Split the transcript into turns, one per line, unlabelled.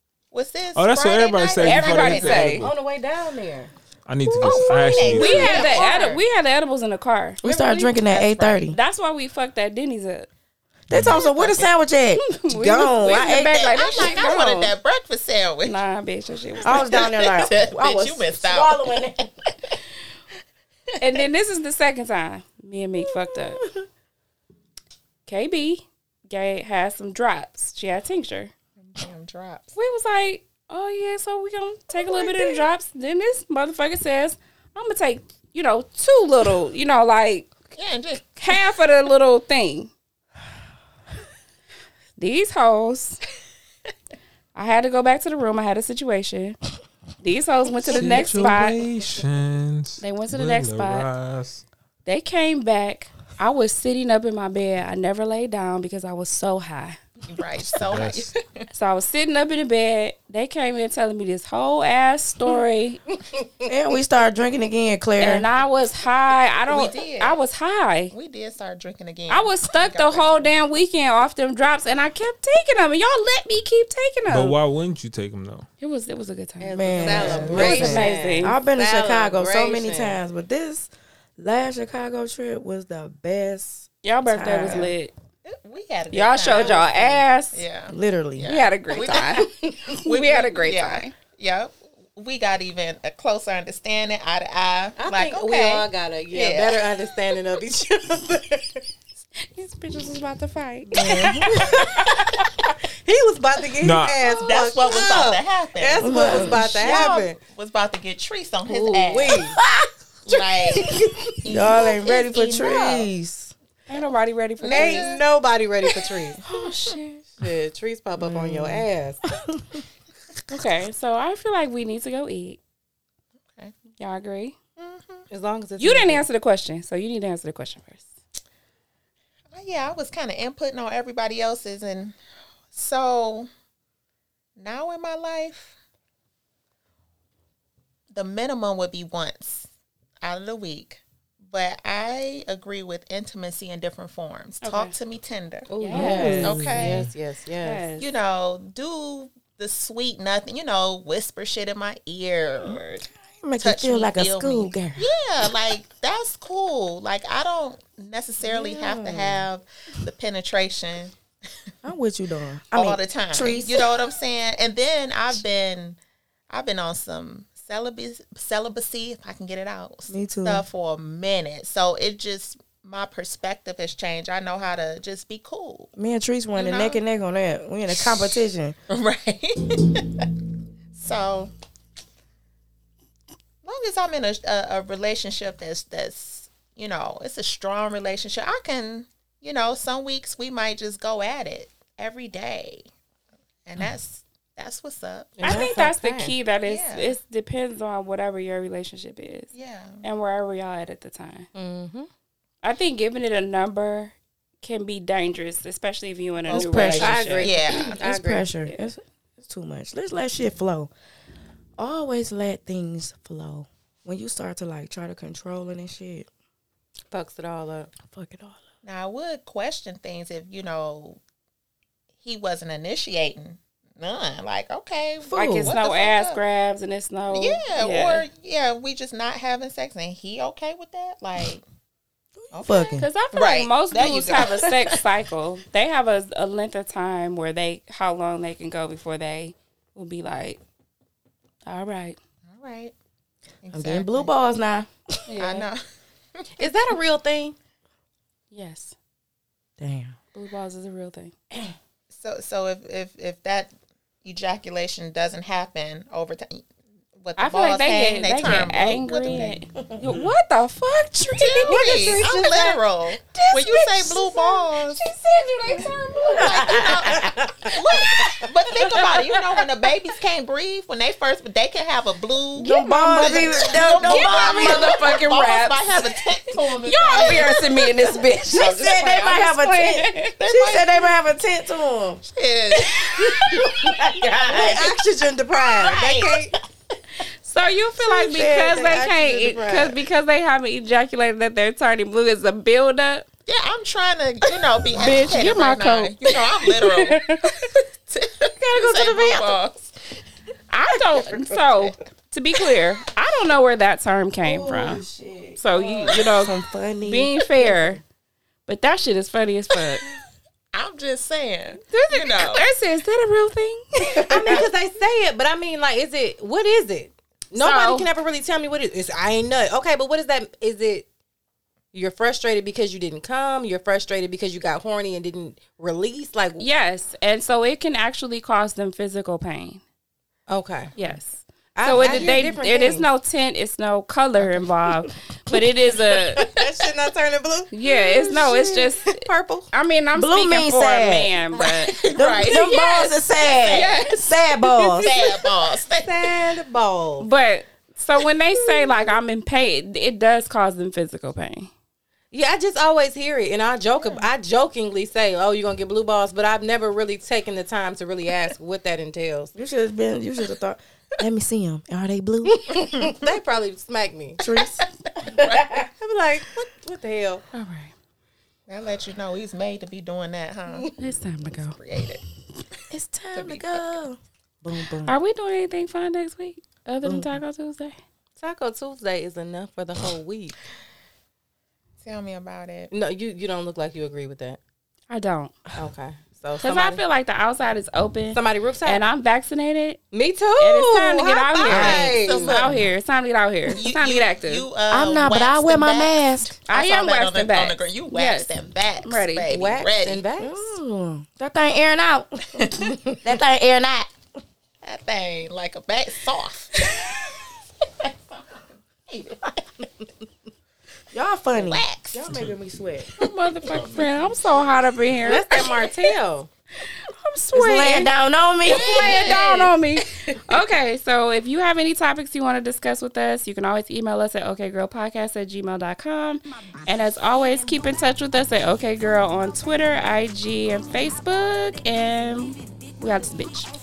What's this?
Oh, that's what
Friday
everybody
night?
say. before they
Everybody
get the
say.
edible.
On the way down there.
I need to get. I actually need
We
to-
had the
Yeah,
edi-
or-
we had the edibles in the car.
we started drinking at eight thirty.
That's why we fucked that Denny's up.
They told us where the sandwich at.
We
Gone.
was, we was
Oh, I
in the
ate
back
that.
like that
I'm like,
shit.
I
gone.
wanted that breakfast sandwich.
Nah, bitch, that shit was.
I was down there like I
Bitch,
was
you missed out.
swallowing it.
and then this is the second time me and Meek fucked up. KB gay had some drops. She had tincture.
Damn drops. Oh
We was like, oh yeah, so we gonna take a little bit of the drops. Then this motherfucker says, I'm gonna take you know too little, you know like
Yeah, and just
half of the little thing. These hoes. I had to go back to the room. I had a situation. These hoes went to the next spot.
Situations
They went to the
will
next spot.
arise.
They came back I was sitting up in my bed. I never laid down because I was so high.
Right. So
Yes.
So I was sitting up in the bed. They came in telling me this whole ass story,
And we started drinking again, Claire.
and I was high. I don't.
We did. Oh
I was high.
we did start drinking again.
I was stuck the whole damn weekend off them drops, and I kept taking them. And y'all let me keep taking them.
But why wouldn't you take them though?
It was. It was a good time.
Man,
it
Celebration.
was
listen,
amazing.
I've been to Chicago so many
Celebration.
times, but this last Chicago trip was the best.
Y'all birthday was lit.
We had a good
Y'all
time.
showed y'all ass.
Yeah.
Literally,
We had a great time. we had a great
yeah.
time.
Yep. We got even a closer understanding eye to eye.
I
like,
think we
okay.
all got a yeah,
Yeah.
better understanding of each other.
These bitches was about to fight.
he was about to get
Nah.
his ass.
that's
fucked
what was
up.
about to happen.
That's what was about to
Y'all
happen.
was about to get trees on his
Ooh,
ass.
wee.
Like,
y'all ain't ready for
It's enough.
trees.
Ain't nobody ready for that.
Ain't nobody ready for trees.
Oh shit.
Shit, Mm. trees pop up on your ass.
Okay, so I feel like we need to go eat.
Okay.
Y'all agree?
Mm-hmm.
As long as it's
You didn't answer the question, so you need to answer the question first.
yeah, I was kind of inputting on everybody else's, and so now in my life, the minimum would be once out of the week. But I agree with intimacy in different forms. Talk to me tender.
Oh yes.
Okay.
Yes, yes, yes.
Yes.
you know, do the sweet nothing, you know, whisper shit in my ear. Or,
Make
Touch
you feel
me,
like a
feel me.
schoolgirl.
yeah, like that's cool. Like I don't necessarily have to have the penetration
I'm with you, Dawn. I
all the time.
trees.
You know what I'm saying? And then I've been I've been on some celibacy celibacy, if I can get it out.
Me too.
Stuff for a minute. So it just my perspective has changed. I know how to just be cool.
Me and Trees running neck and neck on that. We in a competition.
Right. so, long as I'm in a, a a relationship that's that's you know it's a strong relationship, I can you know some weeks we might just go at it every day,
Mm.
and that's that's what's up.
I think that's the key that it's
Yeah.
it depends on whatever your relationship is
Yeah.
and wherever y'all at at the time. Mm-hmm. I think giving it a number can be dangerous, especially if you in a
It's
new
pressure.
relationship.
I
Yeah.
I
It's
agree.
pressure. It's, it's too much. Let's let shit flow. Always let things flow. When you start to like try to control it and shit,
Fucks it all up.
fuck it all. up.
Now I would question things if you know he wasn't initiating none. Like okay,
Like it's
what the
no
fuck
ass
up?
grabs and it's no
Yeah, or yeah, we just not having sex and he okay with that? Like okay.
Fucking.
Because I feel
Right.
like most
There you
dudes
go.
have a sex cycle. They have a, a length of time where they how long they can go before they will be like, all right.
All right.
I'm getting blue balls now.
I know.
Is that a real thing?
Yes,
Damn.
blue balls is a real thing.
So so if if if that ejaculation doesn't happen over time, what the
I feel
balls
like they
hang,
get they,
they, turn
get
blue. What
angry.
the-
and- Yo, what the fuck,
Please,
Tree?
I'm literal. When you say blue balls,
She said you they turn blue. Like,
look, but think about it. You know when the babies can't breathe, when they first, they can have a blue.
Them balls be them, them
Give
balls
my
be-
motherfucking
balls
raps.
might have a tent to 'em if
Y'all embarrassing me in this bitch.
She said they might have a tent. She said they might have a tent to them.
they is.
They oxygen deprived. They can't.
So you feel like
said
because
they
they
actually
can't,
deprived.
because because they haven't ejaculated that they're turning blue is a buildup.
Yeah, I'm trying to, you know, be
Bitch,
educated
get my
right now.
coat.
You know, I'm literal. gotta go to the
I don't. So to be clear, I don't know where that term came from. So you you know
Funny.
being fair, but that shit is funny as fuck.
I'm just saying,
There's
you know,
is that a real thing?
I mean, because they say it, but I mean, like, is it what is it? Nobody
So-
can ever really tell me what it is. I ain't know. it. Okay, but what is that? Is it you're frustrated because you didn't come? You're frustrated because you got horny and didn't release? Like,
yes, and so it can actually cause them physical pain.
okay.
Yes.
I-
So
I
it,
hear
they,
different
it is
things.
no tint, it's no color involved, but it is a
That shit not turning blue.
yeah. It's no, it's just.
Purple.
I mean, I'm
Blue
speaking
means
for
sad.
a man, but
Them, them balls are sad. Sad balls.
bad boss.
Sand ball.
but so when they say like I'm in pain, it does cause them physical pain.
Yeah, I just always hear it, and I joke. ab- I jokingly say, "Oh, you're gonna get blue balls," but I've never really taken the time to really ask what that entails.
You should have been. You should have thought. Let me see them. Are they blue?
they probably smack me.
Trees.
I'd be like, "What? What the hell?"
All right.
I let you know he's made to be doing that, huh?
It's time to go.
Created.
It's time to go. Boom boom.
Are we doing anything fun next week other than Taco Tuesday?
Taco Tuesday is enough for the whole week.
Tell me about it.
No, you you don't look like you agree with that.
I don't.
Okay, so
Because
somebody,
I feel like the outside is open
somebody rooftop.
and I'm vaccinated.
me too.
And it's time to get
High
out here.
five.
It's out here. It's time to get out here. It's time to get active.
you, uh,
I'm not, but I
waxed
wear
and
my
vaxxed.
mask.
I,
saw
am
that on
waxed and
the- on the
back.
gr- You waxed and back.
Ready.
Baby.
Waxed
Ready.
and vaxxed.
Mm, that thing airing out. that thing airing out.
That thing like a back soft.
Y'all funny.
Wax.
Y'all making me sweat.
Motherfucker, friend. I'm so hot up in here.
That's that Martell.
I'm
It's laying
sweating.
down on me.
Lay it down on me. Okay, so if you have any topics you want to discuss with us, you can always email us at okgirlpodcast at gmail.com. And as always, keep in touch with us at okgirl on Twitter, IG, and Facebook. And we out this bitch.